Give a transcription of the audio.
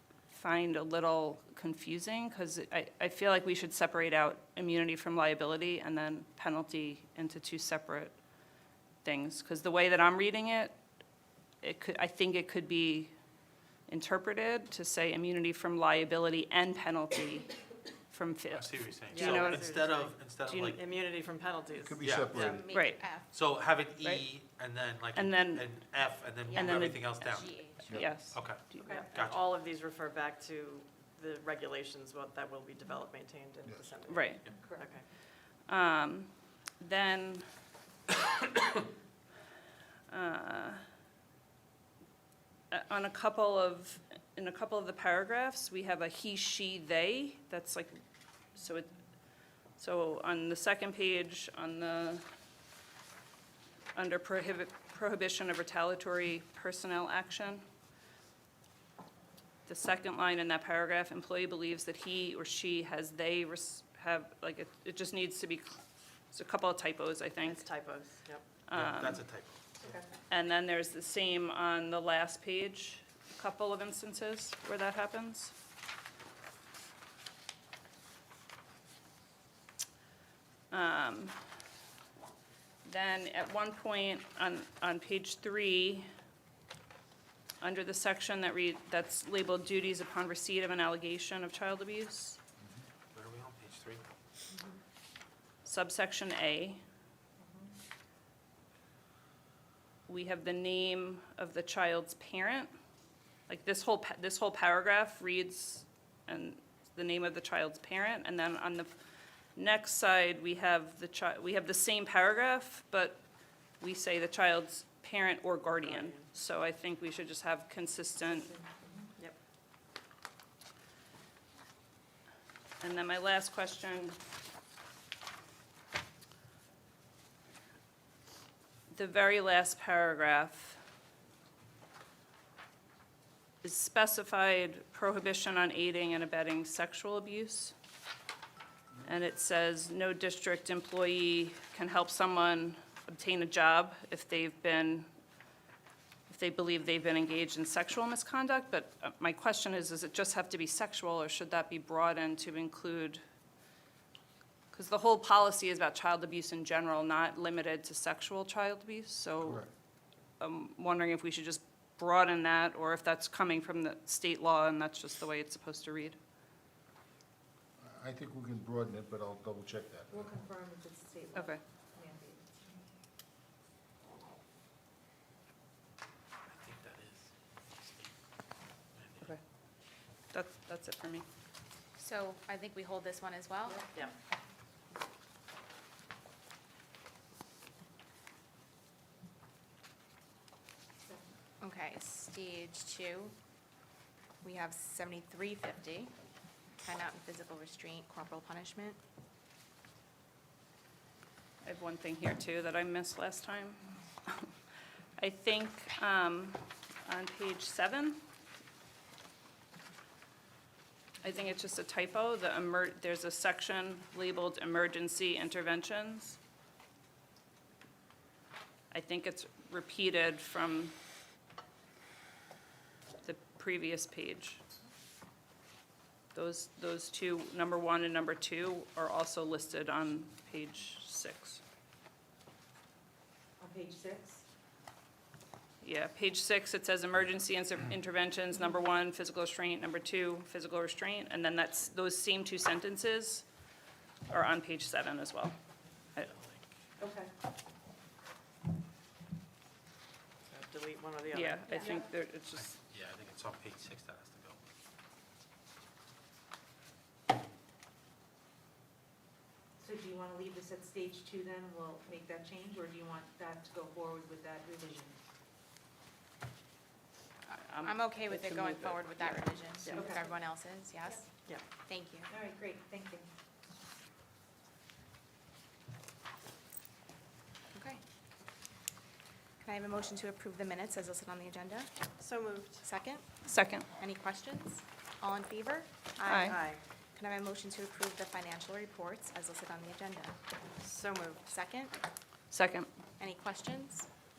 find a little confusing, because I, I feel like we should separate out immunity from liability and then penalty into two separate things, because the way that I'm reading it, it could, I think it could be interpreted to say immunity from liability and penalty from I fail. see what you're saying. Do you know So what- instead of, instead of Do you- like, Immunity from penalties. Could be Yeah. separated. Make it Right. F, so have an E Right. and then like. And then- An F and then Yeah. And then move the everything else down. G H. Yes. Okay. Do you- Okay, and Gotcha. all of these refer back to the regulations what- that will be developed, maintained, and Yes. disseminated. Right. Okay. Um, Then, uh, uh, on a couple of, in a couple of the paragraphs, we have a he, she, they, that's like, so it, so on the second page, on the, under prohibit, prohibition of retaliatory personnel action, the second line in that paragraph, employee believes that he or she has they res- have, like, it, it just needs to be, cl- it's a couple of typos, I think. It's typos, yep. Um, Yeah, That's a typo. And then there's the same on the last page, a couple of instances where that happens. Um, Then at one point on, on page three, under the section that read, that's labeled duties upon receipt of an allegation of child abuse, Where are we on? Page three? subsection A. We have the name of the child's parent. Like this whole, pa- this whole paragraph reads and the name of the child's parent. And then on the next side, we have the chi, we have the same paragraph, but we say the child's parent or guardian. Guardian. So I think we should just have consistent Yep. And then my last question. The very last paragraph is specified prohibition on aiding and abetting sexual abuse. And it says, no district employee can help someone obtain a job if they've been, if they believe they've been engaged in sexual misconduct. But uh, my question is, does it just have to be sexual, or should that be broadened to include? Because the whole policy is about child abuse in general, not limited to sexual child abuse. So Correct. I'm wondering if we should just broaden that, or if that's coming from the state law and that's just the way it's supposed to read. I think we can broaden it, but I'll double check that. We'll confirm if it's state law Okay. mandated. I think that is. state mandate. Okay. That's, that's it for me. So I think we hold this one as well. Yep. Okay, stage two, we have seventy-three fifty, timeout and physical restraint, corporal punishment. I have one thing here, too, that I missed last time. I think um, on page seven, I think it's just a typo, the emer, there's a section labeled emergency interventions. I think it's repeated from the previous page. Those, those two, number one and number two, are also listed on page six. On page six? Yeah, page six, it says emergency inter- interventions, number one, physical restraint, number two, physical restraint, and then that's, those same two sentences are on page seven as well. I- Okay. So delete one or the other. Yeah, I think there, it's just, Yeah, I think it's on page six that has to go. So do you want to leave this at stage two then, and we'll make that change, or do you want that to go forward with that revision? I- I'm I'm, okay with Let's it going remove it. forward with that revision, so Yeah. Okay. everyone else is, yes? Yeah. Thank you. All right, great, thank you. Okay. Can I have a motion to approve the minutes as listed on the agenda? So moved. Second, second, any questions? All in favor? Aye. Aye. Can I have a motion to approve the financial reports as listed on the agenda? So moved. Second, second. any questions?